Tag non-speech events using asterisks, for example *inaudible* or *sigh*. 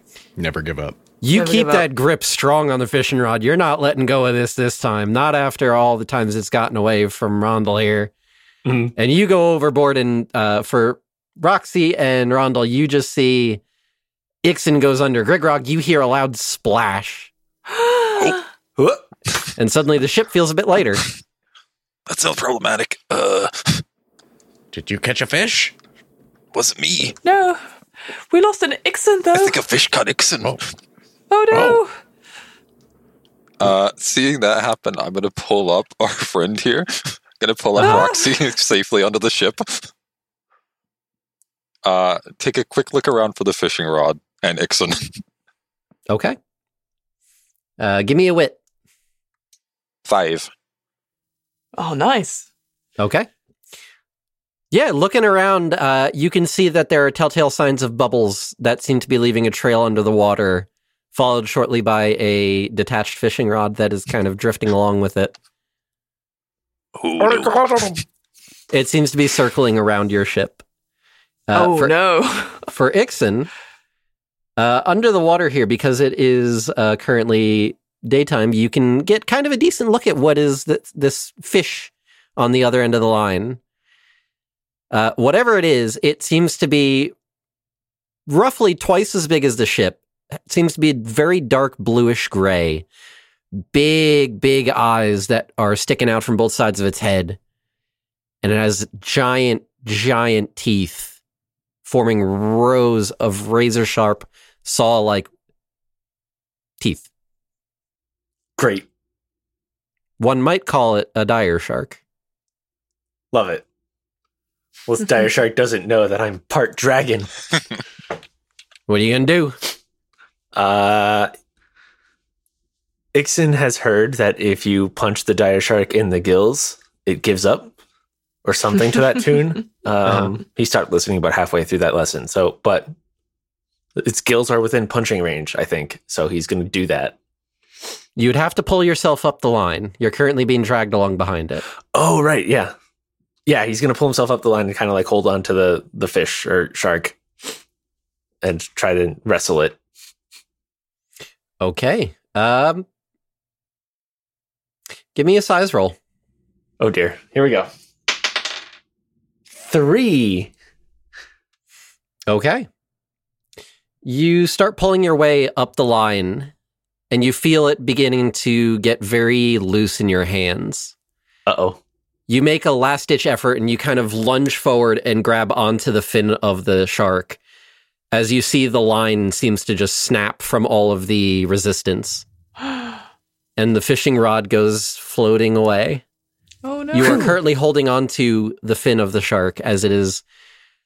Never give up. You Never keep give up. that grip strong on the fishing rod. You're not letting go of this this time. Not after all the times it's gotten away from Rondell here. Mhm. And you go overboard, and uh, for Roxy and Rondell, you just see Ixon goes under. Grigrog, you hear a loud splash, Whoop. and suddenly the ship feels a bit lighter. That sounds problematic. Uh, Did you catch a fish? wasn't me. no. We lost an Ixon I though. think a fish caught Ixon. Oh no. Uh, seeing that happen, I'm gonna pull up our *laughs* friend here. gonna pull up Roxy *laughs* safely onto the ship. Uh, take a quick look around for the fishing rod and Ixon. Okay. Uh, give me a wit. Five. Oh, nice. Okay. Yeah, looking around, uh, you can see that there are telltale signs of bubbles that seem to be leaving a trail under the water, followed shortly by a detached fishing rod that is kind of drifting along with it. Oh, no. It seems to be circling around your ship. Uh, oh for, no. *laughs* for Ixon, uh, under the water here, because it is uh, currently daytime, you can get kind of a decent look at what is th- this fish on the other end of the line. Uh, whatever it is, it seems to be roughly twice as big as the ship. It seems to be very dark bluish gray. Big, big eyes that are sticking out from both sides of its head. And it has giant, giant teeth forming rows of razor sharp saw like teeth. Great. One might call it a dire shark. Love it. Well, this dire shark doesn't know that I'm part dragon. *laughs* What are you going to do? Uh, Ixon has heard that if you punch the dire shark in the gills, it gives up or something to *laughs* that tune. Um, Uh-huh. He started listening about halfway through that lesson. So, but its gills are within punching range, I think. So he's going to do that. You'd have to pull yourself up the line. You're currently being dragged along behind it. Oh, right. Yeah. Yeah. He's going to pull himself up the line and kind of like hold on to the, the fish or shark and try to wrestle it. Okay. Um, give me a size roll. Oh, dear. Here we go. Three. Okay. You start pulling your way up the line and you feel it beginning to get very loose in your hands. Uh oh. you make a last ditch effort and you kind of lunge forward and grab onto the fin of the shark as you see the line seems to just snap from all of the resistance and the fishing rod goes floating away Oh no. *laughs* *gasps* you are currently holding on to the fin of the shark as it is